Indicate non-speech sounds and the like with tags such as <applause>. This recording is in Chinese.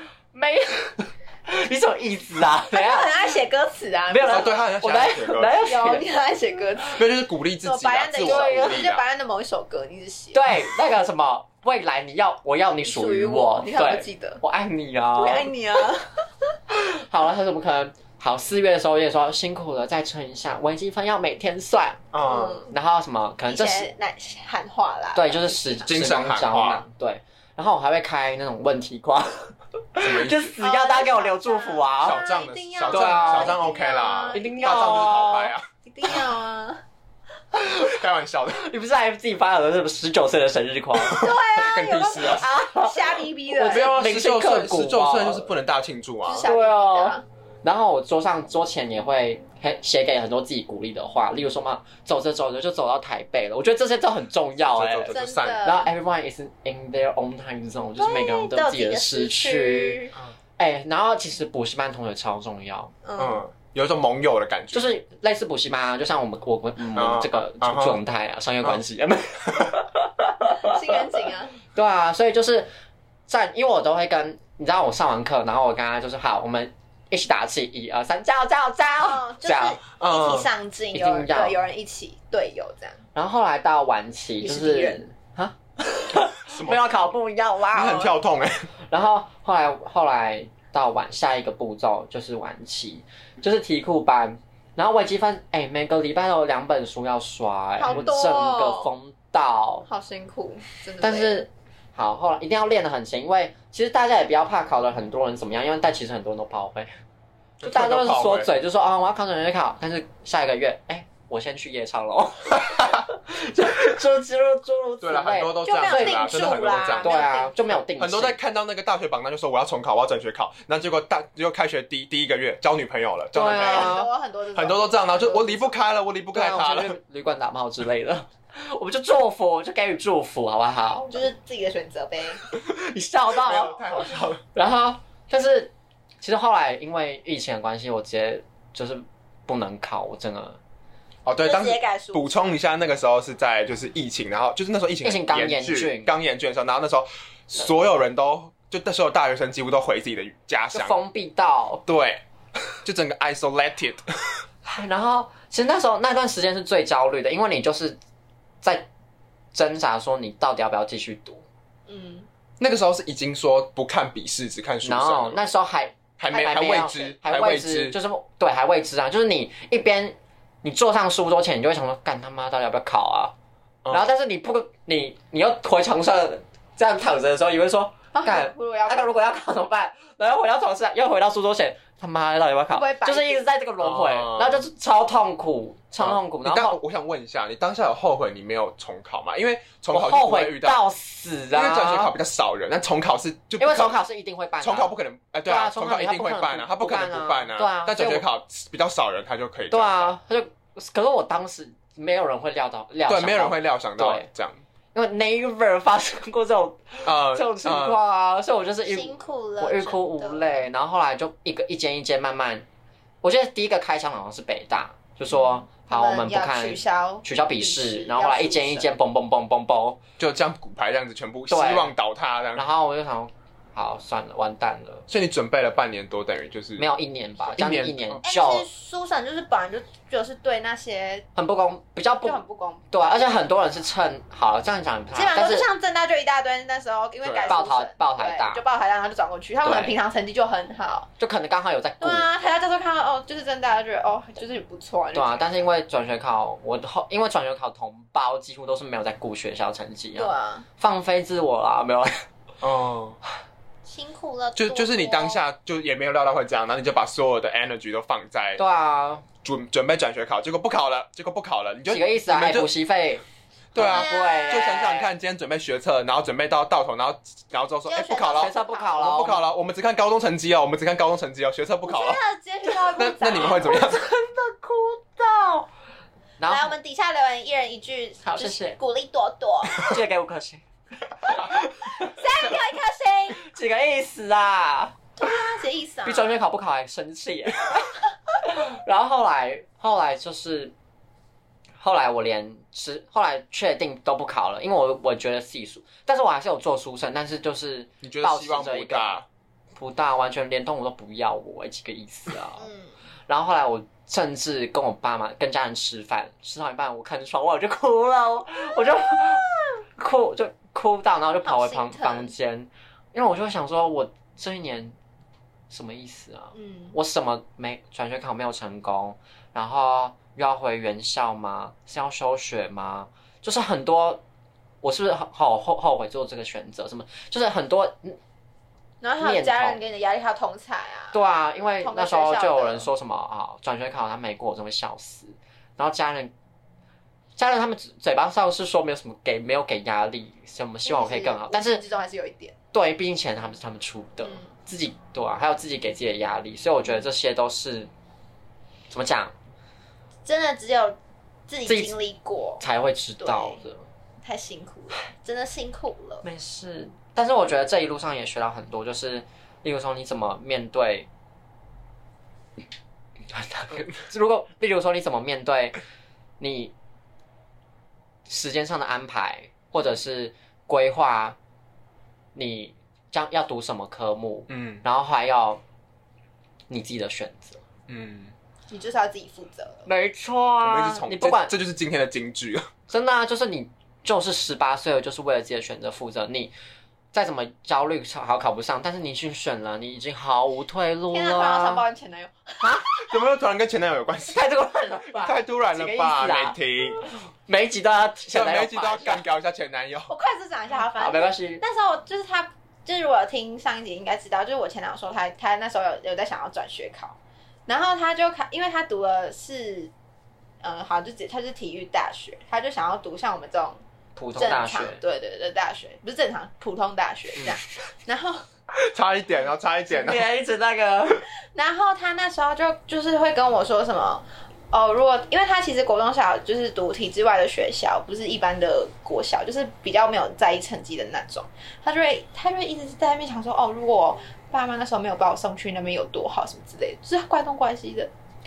没，你什么意思啊？等一他下很爱写歌词啊，没有啊，对他很 <laughs> 我想哪要有写歌哪，有有写你很爱写歌词。没有就是鼓励自己哦白啊，安的自一我个鼓就励是啊白。安的某一首歌，你一直写，，对那个什么未来你要我要你属属于于我，你很不对，记得，我爱你啊，我也爱你啊，好了，他怎么可能？好，四月的时候我也说辛苦了，再撑一下，微积分要每天算。嗯，嗯，然后什么？可能以这是前难喊话啦，对，就是使精神喊话招揽对。然后我还会开那种问题 <laughs> 框，什么意就思？哦死要大家给我留祝福啊！小账一的定要小对账啊小账 OK 啦，一定大要账哦就是淘啊汰！啊，一定要啊，开玩笑的，你不是还自己发了什么十九岁的生日 <laughs> 框？ <laughs> 更低视啊。瞎逼逼的，我不要啊，明十星九刻岁，骨十九岁啊就是不能大庆祝啊就是。瞎逼逼的啊，然后我桌上桌前也会嘿写给很多自己鼓励的话，例如说嘛，走着走着就走到台北了。我觉得这些都很重要哎、走着走着真就散了的，哎然后 everyone is in their own time zone，就是每个人对都有都自己的时区。，哎、然后其实补习班同学超重要，嗯，嗯，有一种盟友的感觉，就是类似补习班、啊，就像我们我们我们嗯这个嗯哼状态啊，商业关系。新人景啊， <laughs> 对啊，所以就是在，因为我都会跟你知道，我上完课，然后我跟他就是好，我们一起打气，一二三，加油加油加油，哦，就是这样。一嗯起，上进，一有定人要对有人一起队友这样，然后后来到晚期你就是敌是人啊，什么 <laughs> 没？有考不一样你啦很。跳痛哎，然后后来后来到晚下一个步骤就是晚期，就是题库班。然后微积分，哎、每个礼拜都有两本书要刷、哎、好我多整个哦疯到。好辛苦，真的累，但是好，后来一定要练得很勤，因为其实大家也不要怕考了很多人怎么样，因为但其实很多人都炮灰，就大家 <laughs> 都是说欸嘴，就说啊、我要考准去考，但是下一个月，哎、我先去夜唱喽， <laughs> 就就诸如诸如此对了，很类多。都这就没样有子定啦，真的很住多都这样啦，子对。啊，就没有定性很多在看到那个大学榜单就说我要重考，我要转学考，那结果大结果开学第第一个月交女朋友了，交男朋对友啊了，很多很多这种很多都这样啦，就我离不开了，我离不对开啊，他我了先。去旅馆打炮之类的， <laughs> 我们就祝福，我就给予祝福，好 <laughs> 不好？ <laughs> 就是自己的选择呗，你笑到没啊有，太好笑了。然后，但是其实后来因为疫情的关系，我直接就是不能考，我真的哦，对，就当直时接改书，补充一下，那个时候是在就是疫情，然后就是那时候疫情疫情刚严峻峻，刚严峻的时候，然后那时候所有人都就那时候大学生几乎都回自己的家就乡，封闭到对， <laughs> 就整个 isolated，然后其实那时候那段时间是最焦虑的，因为你就是在挣扎说你到底要不要继续读，嗯，那个时候是已经说不看笔试，只看书然后生，那时候还还没还还没有未知，还未知，知，就是对还未知啊，就是你一边你坐上书桌前，你就会想说干他妈到底要不要考啊？嗯然后但是你不你你又回床上这样躺着的时候，你会说干。啊哎如果要那个如果要考怎么办？然后回到床上，又回到书桌前，他妈的到底要不要考会不会？白就是一直在这个轮回，哦然后就是超痛苦，超痛苦。嗯你然后当我想问一下，你当下有后悔你没有重考吗？因为重我考就后不会悔遇到，到死因啊！为转学考比较少人，但重考是就不因为可重考是一定会办、啊，重考不可能，哎，对对啊啊，重重考考一定会办啊，他他不不可可能能不办不办啊对啊但所以转我学考比较少人，他就可以。对，啊，他就可是我当时没有人会料到，料对，想到没有人，会料想到对这样。因为 never 发生过这种呃这种情呃况啊，所以我就是一辛苦了，我欲哭真无的，泪，然后后来就一个一间一间慢慢，我记得第一个开枪好像是北大，就说嗯好我们不要看取消，取消笔笔试，试然后后来要一间复一审间嘣嘣嘣嘣嘣，就这样骨牌这样子，全部希对望倒塌这然样。后我就想说好算了，完蛋了，所以你准备了半年多，等于就是没有一年吧，一将近年一年哦哎，其就实书审就是本来就就是对那些很不公，比较不就很不公平。对啊，而且很多人是趁好了这样讲也不基太本上好，但都是是像正大就一大堆，那时候因为对改爆书台审爆台对大就爆台大，然后就转过去。他们可能对平常成绩就很好，就可能刚好有在顾对，啊，台大教授看到哦，就是正大就觉得哦，就是也不错，对啊。但是是因为转学考，我后因为转学考同胞几乎都是没有在顾学校成绩对啊，啊，放飞自我啦，没有，啊哦，辛苦了，就多就是你多当下就也没有料到会这样，然后你就把所有的 energy 都放在对啊，准准备转学考，结果不考了，结果不考了，你就几个意思啊？你哎，们就补习费对啊，很贵，就想想，看，今天准备学测，然后准备到到头，然后然后之后说，就哎、是不考了，学测不考我了，们不考了，我们只看高中成绩哦，我们只看高中成绩哦，学测不考了。那接续到那 <laughs> 那你们会怎么样？哭到。然来，我后们底下留言，一人一句，好就是谢谢鼓励朵朵，记得给五颗星，三颗一颗星，几个意思啊？那些意思啊比，转学考不考还生气 <laughs> 耶。然后后来后来就是，后来我连是后来确定都不考了，因为我我觉得系数，但是我还是有做书生，但是就是你觉得抱希持望着一不个大？不到，完全连动物都不要我，哎几个意思啊？嗯，然后后来我甚至跟我爸妈跟家人吃饭，吃到一半我看着窗外我就哭了，我 <laughs> 我就哭就哭到，然后就跑回好房心疼房间，因为我就想说我这一年什么意思啊？嗯，我什么没转学考没有成功，然后又要回原校吗？是要休学吗？就是很多，我是不是好好后后悔做这个选择？什么就是很多，嗯然后还有念头家人给你的压力，还有同才啊，对啊，因为同个那时学候校就有的人说什么啊，转学考他没过，我真会笑死。然后家人，家人他们嘴嘴巴上是说没有什么给没有给压力，什么希望我可以更好，但是嗯这种还是有一点，对，毕竟钱他们是他们出的，嗯自己对啊，还有自己给自己的压力，所以我觉得这些都是怎么讲真的只有自己自己经历过，才会知道的。太辛苦了，真的辛苦了。没事，但是我觉得这一路上也学到很多，就是例如说你怎么面对， <laughs> 如果例如说你怎么面对你时间上的安排，或者是规划你将要读什么科目，嗯然后还有你自己的选择。嗯，你就是要自己负责了。没错啊我们一直从你不管这这就是今天的金句 <laughs> 了。真的、啊、就是你就是十八岁了，就是为了自己的选择负责。你再怎么焦虑，好考不上，但是你去选了，你已经毫无退路天哪，啊不然我想抱了。你前男友，有没有突然跟前男友有关系？太突然了 <laughs> 吧！太突然了几个意思吧，啊没听，每一集都要想来每一集都要干掉一下前 <laughs> 男友。我快速讲一下啊，反好，正没关系。那时候就是他，就是我有听上一集应该知道，就是我前男友说他他那时候有有在想要转学考，然后他就看，因为他读的是，嗯，好像就只他是体育大学，他就想要读像我们这种普通正大学常，对对对大学，不是正常普通大学这样。嗯然后差一点哦，差一点哦你。还一直那个，然后他那时候就就是会跟我说什么。哦，如果因为他其实国中小就是读体制外的学校，不是一般的国小，就是比较没有在意成绩的那种。他就会他就会一直在那边想说，哦，如果爸妈那时候没有把我送去那边有多好，什么之类的，就是怪东怪西的。